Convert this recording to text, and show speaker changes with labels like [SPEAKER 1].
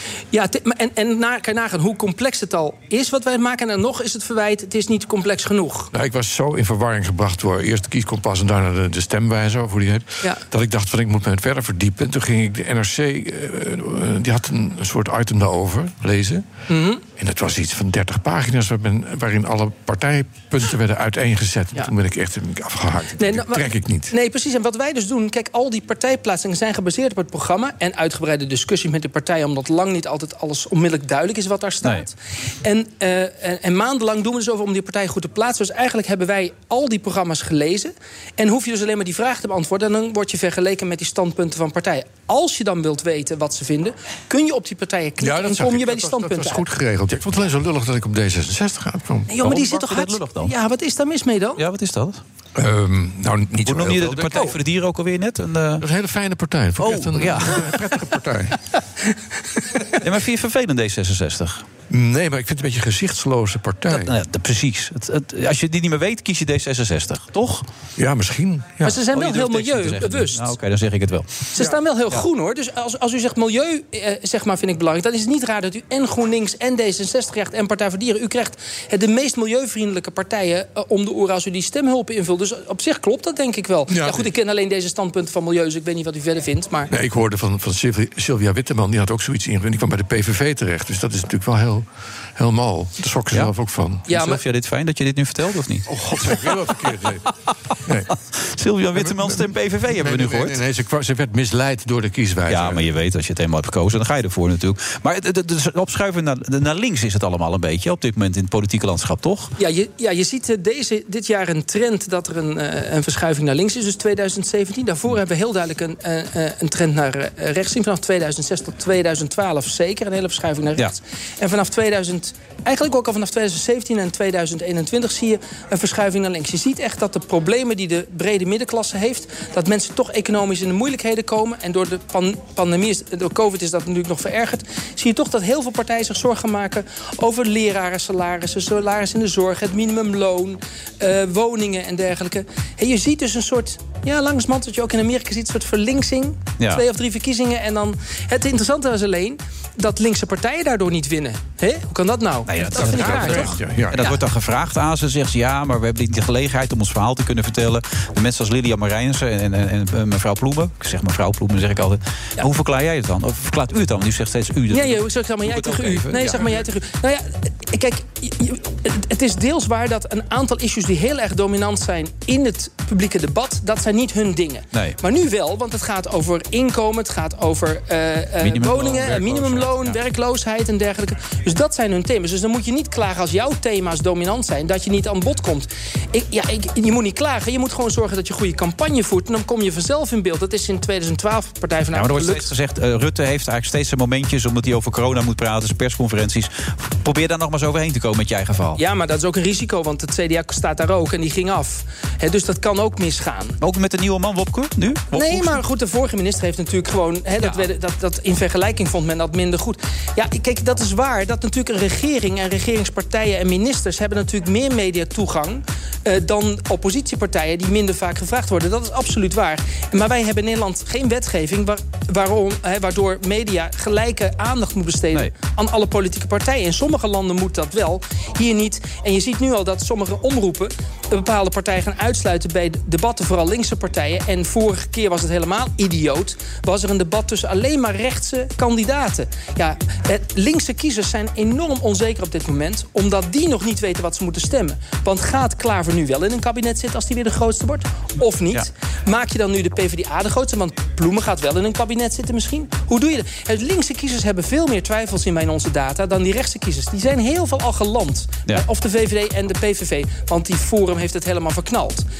[SPEAKER 1] Ja, te- maar en, en na, kan je nagaan hoe complex het al is wat wij maken. En dan nog is het verwijt, het is niet complex genoeg.
[SPEAKER 2] Nou, ik was zo in verwarring gebracht door eerst de kieskompas en daarna de, de stemwijzer, of hoe die heet.
[SPEAKER 1] Ja.
[SPEAKER 2] Dat ik dacht van ik moet me verder verdiepen. En toen ging ik de NRC, eh, eh, die had een, een soort item daarover lezen.
[SPEAKER 1] Mhm.
[SPEAKER 2] En dat was iets van 30 pagina's waar men- waarin alle partijpunten werden uiteengezet. En
[SPEAKER 1] Ja.
[SPEAKER 2] Toen ben ik echt ben ik afgehaakt.
[SPEAKER 1] Nee,
[SPEAKER 2] dat
[SPEAKER 1] nou, wa-
[SPEAKER 2] trek ik niet.
[SPEAKER 1] Nee, precies. En wat wij dus doen, kijk, al die partijplaatsingen zijn gebaseerd op het programma en uitgebreide discussie met de partijen, omdat lang niet altijd alles onmiddellijk duidelijk is wat daar staat. En, eh, en, en maandenlang doen we dus over om die partij goed te plaatsen. Dus eigenlijk hebben wij al die programma's gelezen en hoef je dus alleen maar die vraag te beantwoorden en dan word je vergeleken met die standpunten van partijen. Als je dan wilt weten wat ze vinden, kun je op die partijen klikken en
[SPEAKER 2] zag
[SPEAKER 1] kom je
[SPEAKER 2] ik.
[SPEAKER 1] bij die
[SPEAKER 2] Dat was-
[SPEAKER 1] standpunten.
[SPEAKER 2] Dat was
[SPEAKER 1] uit.
[SPEAKER 2] goed geregeld. Ik vond het alleen zo lullig dat ik op D66 uitkwam.
[SPEAKER 1] Nee, joh, maar die zit toch hartst- Ja, wat is daar mis mee dan?
[SPEAKER 3] Ja, wat is dat?
[SPEAKER 2] nou, niet
[SPEAKER 3] Hoe
[SPEAKER 2] zo
[SPEAKER 3] noem
[SPEAKER 2] heel
[SPEAKER 3] je de,
[SPEAKER 2] veel.
[SPEAKER 3] de Partij voor de Dieren ook alweer net? Een, eh,
[SPEAKER 2] Dat is een hele fijne partij. Vond ik echt
[SPEAKER 3] Oh,
[SPEAKER 2] een, eh,
[SPEAKER 3] ja.
[SPEAKER 2] een prettige partij.
[SPEAKER 3] Ja, maar vind je vervelend D66?
[SPEAKER 2] Nee, maar ik vind het een beetje een gezichtsloze partij.
[SPEAKER 3] nou ja, dat- precies. Het, het- als je die niet meer weet, kies je D66, toch? Oh,
[SPEAKER 2] Ja, misschien.
[SPEAKER 1] Maar ze zijn wel heel milieubewust.
[SPEAKER 3] bewust. Nou, Oké, dan zeg ik het wel.
[SPEAKER 1] Ze staan wel heel groen hoor. Dus als, als u zegt milieu, eh, zeg maar, vind ik belangrijk. Dan is het niet raar dat u en GroenLinks en D66 krijgt en Partij voor Dieren. U krijgt eh, de meest milieuvriendelijke partijen eh, om de oren als u die stemhulpen invult. Dus op zich klopt dat denk ik wel. Ja, goed, ik ken alleen deze standpunten van milieu, dus ik weet niet wat u verder vindt. Maar
[SPEAKER 2] Nee, ik hoorde van, van Sylvia, Sylvia Witteman, die had ook zoiets ingewend. Die kwam bij de PVV terecht. Dus dat is natuurlijk wel heel, heel mal. Daar schrok ze zelf ook van.
[SPEAKER 3] Ja, Sylvia, dit fijn dat je dit nu vertelt, of niet?
[SPEAKER 2] Oh god, zeg weer wat verkeerd. Nee.
[SPEAKER 3] Sylvia Witteman stem PVV hebben we nu gehoord.
[SPEAKER 2] Nee, nee, ze, kwam- ze werd misleid door de kieswijzer.
[SPEAKER 3] Ja, maar je weet, als je het eenmaal hebt gekozen, dan ga je ervoor natuurlijk. Maar het, het- het opschuiven naar, naar links is het allemaal een beetje op dit moment in het politieke landschap, toch?
[SPEAKER 1] Ja, je, ja, je ziet eh, deze, dit jaar een trend dat er een, eh, een verschuiving naar links is. Dus 2017. Daarvoor hebben we heel duidelijk een, eh, eh, een trend naar eh, rechts zien. Vanaf 2006 tot 2012 zeker een hele verschuiving naar rechts. En vanaf 2000, eigenlijk ook al vanaf 2017 en 2021 zie je een verschuiving naar links. Je ziet echt dat de problemen die de brede middenklasse heeft, dat mensen toch economisch in de moeilijkheden komen. En door de pan- pandemie, is, door COVID is dat natuurlijk nog verergerd. Zie je toch dat heel veel partijen zich zorgen maken over leraren salarissen, salaris in de zorg, het minimumloon, eh, woningen en dergelijke. En je ziet dus een soort, ja, langzamerhand wat je ook in Amerika ziet, een soort verlinksing.
[SPEAKER 4] Ja.
[SPEAKER 1] Twee of drie verkiezingen en dan... Het interessante was alleen dat linkse partijen daardoor niet winnen. Hè? Hoe kan dat nou? dat, vind ik raar, toch?
[SPEAKER 3] En dat wordt dan gevraagd aan ze. Zegt ze, ja, maar we hebben niet de gelegenheid om ons verhaal te kunnen vertellen. De mensen als Lilian Marijnissen en, en, en, en mevrouw Ploemen. Ik zeg mevrouw Ploemen, zeg ik altijd. Hoe verklaar jij het dan? Of verklaart u het dan? Want u zegt steeds u.
[SPEAKER 1] Nee, joh, zeg maar jij
[SPEAKER 3] het
[SPEAKER 1] tegen
[SPEAKER 3] ook
[SPEAKER 1] u.
[SPEAKER 3] even,
[SPEAKER 1] Nee,
[SPEAKER 3] ja.
[SPEAKER 1] zeg maar jij tegen u. Nou ja, eh, kijk, je- je- het- het is deels waar dat een aantal issues die heel erg dominant zijn in het publieke debat, dat zijn niet hun dingen.
[SPEAKER 3] Nee.
[SPEAKER 1] Maar nu wel, want het gaat over inkomen, het gaat over eh, eh,
[SPEAKER 3] Minimumloon,
[SPEAKER 1] woningen, eh, minimumloon, werkloosheid en dergelijke. Dus dat zijn hun thema's. Dus dan moet je niet klagen als jouw thema's dominant zijn, dat je niet aan bod komt. Ik, ja, ik, je moet niet klagen, je moet gewoon zorgen dat je goede campagne voert en dan kom je vanzelf in beeld. Dat is in 2012 Partij van de
[SPEAKER 3] Ja, maar er
[SPEAKER 1] Arbeid
[SPEAKER 3] wordt steeds gezegd, eh, Rutte heeft eigenlijk steeds zijn momentjes... omdat hij over corona moet praten, zijn persconferenties. Probeer daar nog maar eens overheen te komen met je eigen verhaal.
[SPEAKER 1] Ja, maar dat is ook een risico, want het CDA staat daar ook en die ging af. Hè, dus dat kan ook misgaan.
[SPEAKER 3] Ook met de nieuwe man Wopke, nu?
[SPEAKER 1] nee, maar goed, de vorige minister heeft natuurlijk gewoon... Hè, dat, werd- dat, dat in vergelijking vond men dat minder goed. Ja, kijk, dat is waar. Dat natuurlijk een regering en regeringspartijen en ministers... hebben natuurlijk meer mediatoegang eh, dan oppositiepartijen... die minder vaak gevraagd worden. Dat is absoluut waar. Maar wij hebben in Nederland geen wetgeving... Waar, waarom, hè, waardoor media gelijke aandacht moet besteden... aan alle politieke partijen. In sommige landen moet dat wel, hier niet. En je ziet nu al dat sommige omroepen... een bepaalde partijen gaan uitsluiten bij debatten... vooral linkse partijen. En vorige keer was het helemaal idioot. Was er een debat tussen alleen maar rechtse kandidaten. Ja, het, linkse kiezers zijn enorm onzeker op dit moment... omdat die nog niet weten wat ze moeten stemmen. Want gaat Klaver nu wel in een kabinet zitten... als die weer de grootste wordt, of niet? Maak je dan nu de PvdA de grootste? Want Ploemen gaat wel in een kabinet zitten misschien. Hoe doe je dat? Het linkse kiezers hebben veel meer twijfels in mijn onze data... dan die rechtse kiezers. Die zijn heel veel al geland. Eh,
[SPEAKER 3] Ja.
[SPEAKER 1] Of de VVD en de PVV. Want die Forum heeft het helemaal verknald.